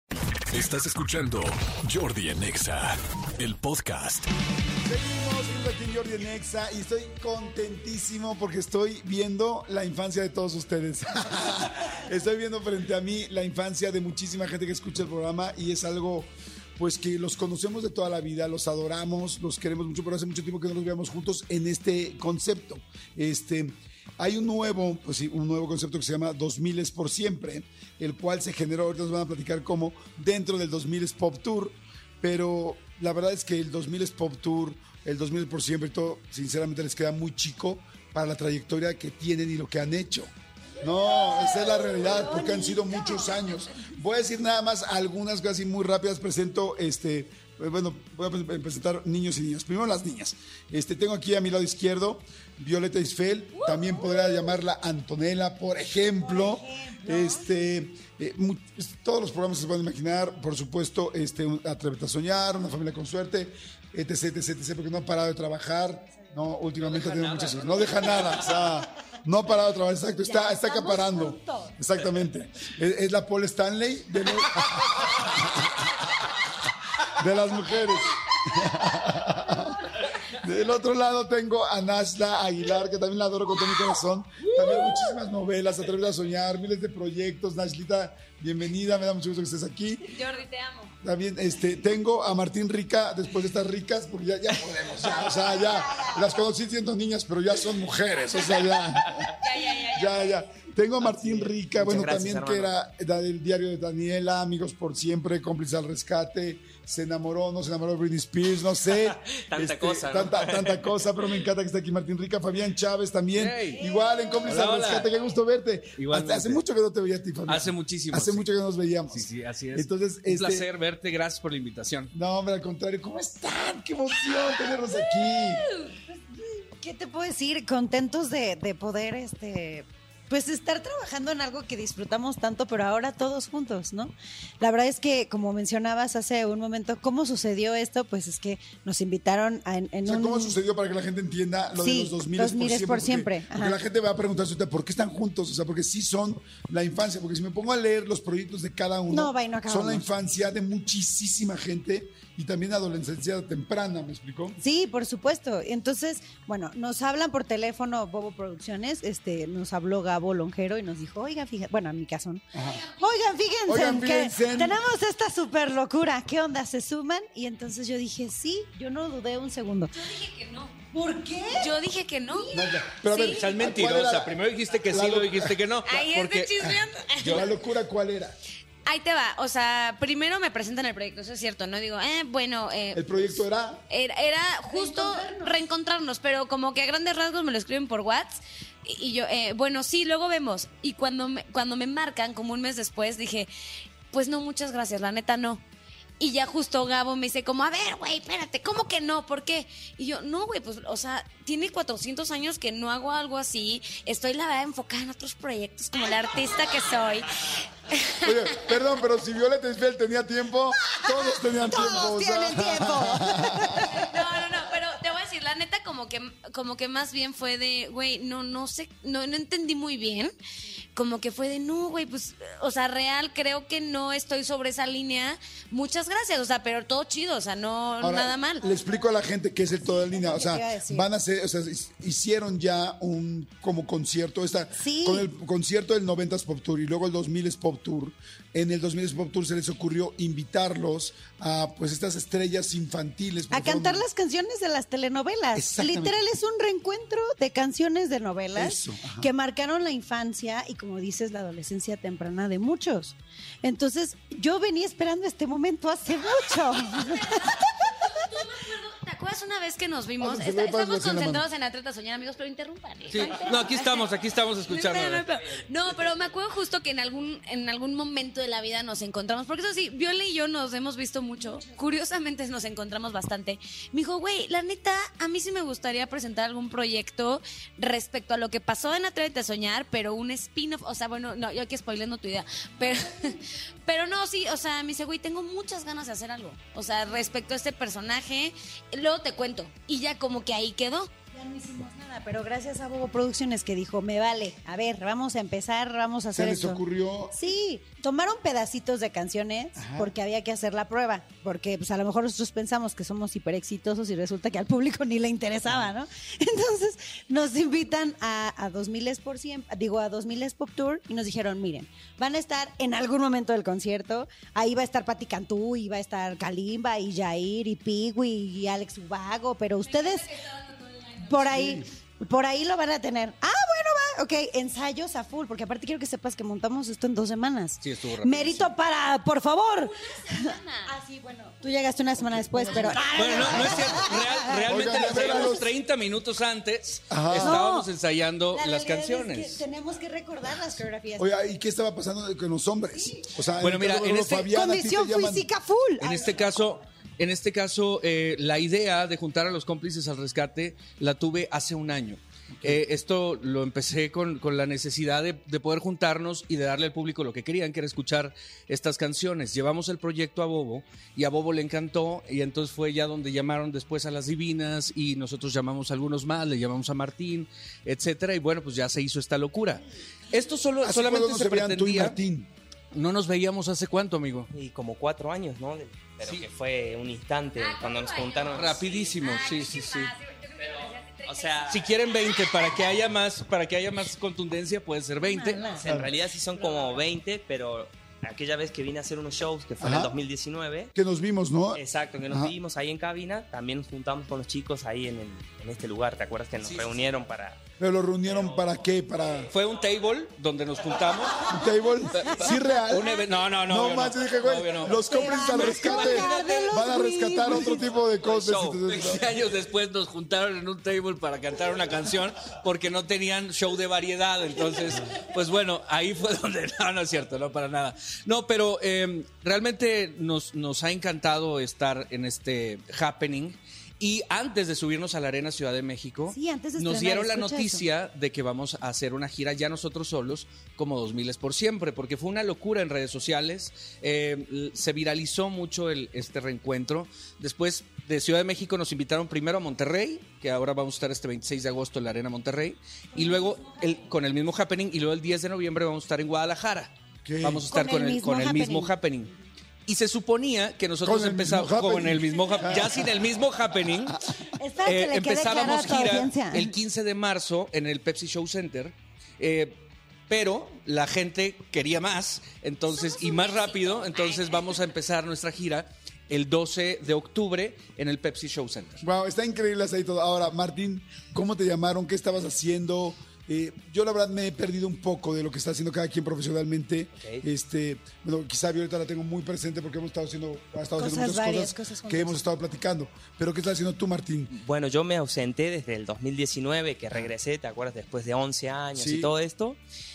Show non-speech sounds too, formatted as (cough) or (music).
Estás escuchando Jordi en Exa, el podcast. Seguimos, seguimos aquí en Jordi en Exa y estoy contentísimo porque estoy viendo la infancia de todos ustedes. (laughs) estoy viendo frente a mí la infancia de muchísima gente que escucha el programa y es algo pues que los conocemos de toda la vida, los adoramos, los queremos mucho, pero hace mucho tiempo que no los veamos juntos en este concepto. Este hay un nuevo, pues sí, un nuevo concepto que se llama 2000 es por siempre, el cual se generó, ahorita nos van a platicar cómo dentro del 2000 es Pop Tour, pero la verdad es que el 2000 es Pop Tour, el 2000 es por siempre y todo, sinceramente les queda muy chico para la trayectoria que tienen y lo que han hecho. No, esa es la realidad, porque han sido muchos años. Voy a decir nada más algunas casi muy rápidas. Presento, este, bueno, voy a pre- presentar niños y niñas. Primero las niñas. Este, tengo aquí a mi lado izquierdo Violeta Isfel, también podría llamarla Antonella, por ejemplo. Este, eh, mu- todos los programas que se pueden imaginar, por supuesto, este, un- Atrévete a soñar, Una familia con suerte, etc, etc, etc, porque no ha parado de trabajar. No, últimamente ha tenido muchas cosas. No deja nada, o sea, no ha parado de trabajar, exacto, está, está acaparando. Exactamente. Es, es la Paul Stanley de, lo- (laughs) de las mujeres. Del otro lado tengo a Nasla Aguilar, que también la adoro con todo mi corazón. También muchísimas novelas, Atrévete a soñar, miles de proyectos. Nashlita, bienvenida, me da mucho gusto que estés aquí. Jordi, te amo. También este, tengo a Martín Rica, después de estas ricas, porque ya, ya podemos, ya, o sea, ya. Las conocí siendo niñas, pero ya son mujeres, o sea, ya. Ya, ya, ya. Ya, ya. Tengo a Martín Rica, Muchas bueno, gracias, también hermano. que era la del diario de Daniela, Amigos por Siempre, Cómplice al Rescate, se enamoró, no se enamoró de Britney Spears, no sé. (laughs) Este, Tanta cosa, ¿no? Tanta, tanta cosa, pero me encanta que esté aquí Martín Rica, Fabián Chávez también. Hey. Igual en Cómplice Hola, al hola. Rescate, qué gusto verte. Igualmente. Hace, hace mucho que no te veía a ti, Fabián. Hace muchísimo, Hace sí. mucho que no nos veíamos. Sí, sí, así es. Entonces, un este- placer verte, gracias por la invitación. No, hombre, al contrario, ¿cómo están? ¡Qué emoción tenerlos aquí! ¿Qué te puedo decir? Contentos de, de poder, este, pues estar trabajando en algo que disfrutamos tanto, pero ahora todos juntos, ¿no? La verdad es que, como mencionabas hace un momento, ¿cómo sucedió esto? Pues es que nos invitaron a, en, en O sea, un- ¿cómo sucedió para que la gente entienda lo de Sí, los 2000 los miles por siempre, Porque, ajá. porque la gente va a preguntarse ahorita, ¿por qué están juntos? O sea, porque sí son la infancia. Porque si me pongo a leer los proyectos de cada uno, No, va y no acabamos. son la infancia de muchísima gente y también adolescencia temprana, ¿me explicó? Sí, por supuesto. Entonces, bueno, nos hablan por teléfono Bobo Producciones, este, nos habló Gabo Lonjero y nos dijo, oigan, fíjense, bueno, en mi caso, ¿no? oigan, fíjense, Oigan, que fíjense. tenemos esta super locura, ¿qué onda? ¿Se suman? Y entonces yo dije, sí, yo no dudé un segundo. Yo dije que no. ¿Por qué? Yo dije que no. Pero a Sí. ver, O Estás ¿cuál mentirosa. era? Primero dijiste que sí, la- luego dijiste que no. (laughs) Ahí porque- ah. estoy chismeando. ¿La locura cuál era? Ahí te va. O sea, primero me presentan el proyecto, eso es cierto. No digo, eh, bueno, eh, El proyecto era... era, era justo reencontrarnos. pero como que a grandes rasgos me lo escriben por WhatsApp. Y y yo, eh, bueno, sí, luego vemos. Y cuando me, cuando me marcan, como un mes después, dije, pues no, muchas gracias, la neta no. Y ya justo Gabo me dice como, a ver, güey, espérate, ¿cómo que no? ¿Por qué? Y yo, no, güey, pues, o sea, tiene 400 años que no hago algo así. Estoy, la verdad, enfocada en otros proyectos como la artista que soy. Oye, perdón, pero si Violeta Isfel tenía tiempo, todos tenían tiempo. Todos o sea. tienen tiempo. No, no, no, pero te voy a decir, la neta como que como que más bien fue de, güey, no no sé, no no entendí muy bien. Como que fue de, no, güey, pues o sea, real creo que no estoy sobre esa línea. Muchas gracias, o sea, pero todo chido, o sea, no Ahora, nada mal. Le explico a la gente qué es el todo en línea. O Lo que iba a sea, decir. van a hacer, o sea, his- hicieron ya un como concierto, esta, Sí. con el concierto del 90s Pop Tour y luego el 2000s Pop Tour. En el 2000s Pop Tour se les ocurrió invitarlos a pues estas estrellas infantiles. A porque fueron- cantar las canciones de las telenovelas. Exactamente. Literal es un reencuentro de canciones de novelas Eso, ajá. que marcaron la infancia y como dices la adolescencia temprana de muchos. (laughs) Entonces yo venía esperando este momento hace Yo mucho. me acuerdo, ¿te acuerdas una vez que nos vimos? Oye, se Está- ve para estamos la mano. concentrados en Atleta Soñar, amigos, pero interrumpan. ¿eh? Sí. No, aquí estamos, aquí estamos escuchando. No, no, no, no, pero me acuerdo justo que en algún, en algún momento de la vida nos encontramos. Porque eso sí, Viola y yo nos hemos visto mucho. Curiosamente nos encontramos bastante. Me dijo, güey, la neta, a mí sí me gustaría presentar algún proyecto respecto a lo que pasó en Atrévete a Soñar, pero un spin-off. O sea, bueno, no, yo aquí spoileando tu idea. Pero, (laughs) pero no, sí, o sea, me dice, güey, tengo muchas ganas de hacer algo. O sea, respecto a este personaje, luego te cuento. Y ya como que ahí quedó. Ya no hicimos nada, pero gracias a Bobo Producciones que dijo, me vale, a ver, vamos a empezar, vamos a Se hacer les esto. ocurrió. Sí, tomaron pedacitos de canciones Ajá. porque había que hacer la prueba, porque pues a lo mejor nosotros pensamos que somos hiper exitosos y resulta que al público ni le interesaba, ¿no? Entonces nos invitan a, a 2000 por siempre, digo a 2000 Pop Tour y nos dijeron, miren, van a estar en algún momento del concierto, ahí va a estar Pati Cantú, y va a estar Kalimba y Jair y Pigui y Alex Ubago, pero ustedes por ahí por ahí lo van a tener. Ah, bueno, va. Ok, ensayos a full, porque aparte quiero que sepas que montamos esto en dos semanas. Sí, estuvo rápido, Mérito para, por favor. (laughs) ah, sí, bueno. Tú llegaste una semana después, pero. Bueno, no, no es cierto. Real- realmente Oigan, lo espéranos. ensayamos 30 minutos antes. Ajá. Estábamos No. ensayando La realidad las es canciones. que tenemos que recordar las coreografías. Oye, ¿y qué estaba pasando con los hombres? O sea, Bueno, mira, en este- Fabián, a ti te Condición llaman- física full. En este caso, en este caso, eh, la idea de juntar a los cómplices al rescate la tuve hace un año. Eh, esto lo empecé con, con la necesidad de, de poder juntarnos y de darle al público lo que querían, que era escuchar estas canciones. Llevamos el proyecto a Bobo y a Bobo le encantó y entonces fue ya donde llamaron después a las divinas y nosotros llamamos a algunos más, le llamamos a Martín, etcétera y bueno, pues ya se hizo esta locura. Esto solo Hace solamente cuándo no se, se vean tú y pretendía. Martín. No nos veíamos hace cuánto, amigo. Y como cuatro años, ¿no? Pero Sí. que fue un instante cuando nos preguntaron. Rapidísimo, sí, sí, sí. O sea, Si quieren 20 para que haya más, para que haya más contundencia puede ser 20. en realidad sí son como 20, pero aquella vez que vine a hacer unos shows, que fue en el Ajá. 2019, Que nos vimos, ¿no? Eh. exacto, que nos Ajá. vimos ahí en cabina, también nos juntamos con los chicos ahí en, el- en este lugar. ¿Te acuerdas que nos reunieron para. Pero lo reunieron para qué? Para Fue un table donde nos juntamos. un table. Sí, real. Un even- no, no, no. No obvio más, no. yo dije, güey, Obvio no. los cómplices al rescate. Van a rescatar otro tipo de cosas. Show. Entonces, (laughs) 20 años después nos juntaron en un table para cantar una canción porque no tenían show de variedad. Entonces, pues bueno, ahí fue (laughs) donde. No, no es cierto, no para nada. No, pero eh, realmente nos, nos ha encantado estar en este happening. Y antes de subirnos a la Arena Ciudad de México, Sí, antes de nos estrenar, dieron la escucha eso. noticia. noticia de que vamos a hacer una gira ya nosotros solos como 2000 es por siempre, porque fue una locura en redes sociales, eh, l- se viralizó mucho el, este reencuentro. Después de Ciudad de México nos invitaron primero a Monterrey, que ahora vamos a estar este 26 de agosto en la Arena Monterrey, y luego el, con el mismo happening, y luego el 10 de noviembre vamos a estar en Guadalajara. ¿Qué? Vamos a estar Con con, el el, mismo con el mismo happening. Y se suponía que nosotros Con el mismo empezamos con happening. Ah. el mismo hap- ya sin el mismo (laughs) happening, eh, Espera que le quede empezábamos claro a tu audiencia. gira el 15 de marzo en el Pepsi Show Center, eh, pero la gente quería más, entonces y más rápido, entonces vamos a empezar nuestra gira el 12 de octubre en el Pepsi Show Center. wow, está increíble hasta ahí todo. Ahora, Martín, ¿cómo te llamaron? ¿Qué estabas haciendo? Eh, yo la verdad me he perdido un poco de lo que está haciendo cada quien profesionalmente. Ok. Este, bueno, quizá yo ahorita la tengo muy presente porque hemos estado haciendo, ha estado haciendo Cosas muchas varias, cosas, cosas juntas. que hemos estado platicando. Pero ¿qué estás haciendo tú, Martín? Bueno, yo me ausenté desde el 2019, que regresé, ¿te acuerdas? Después de 11 años Sí. y todo esto.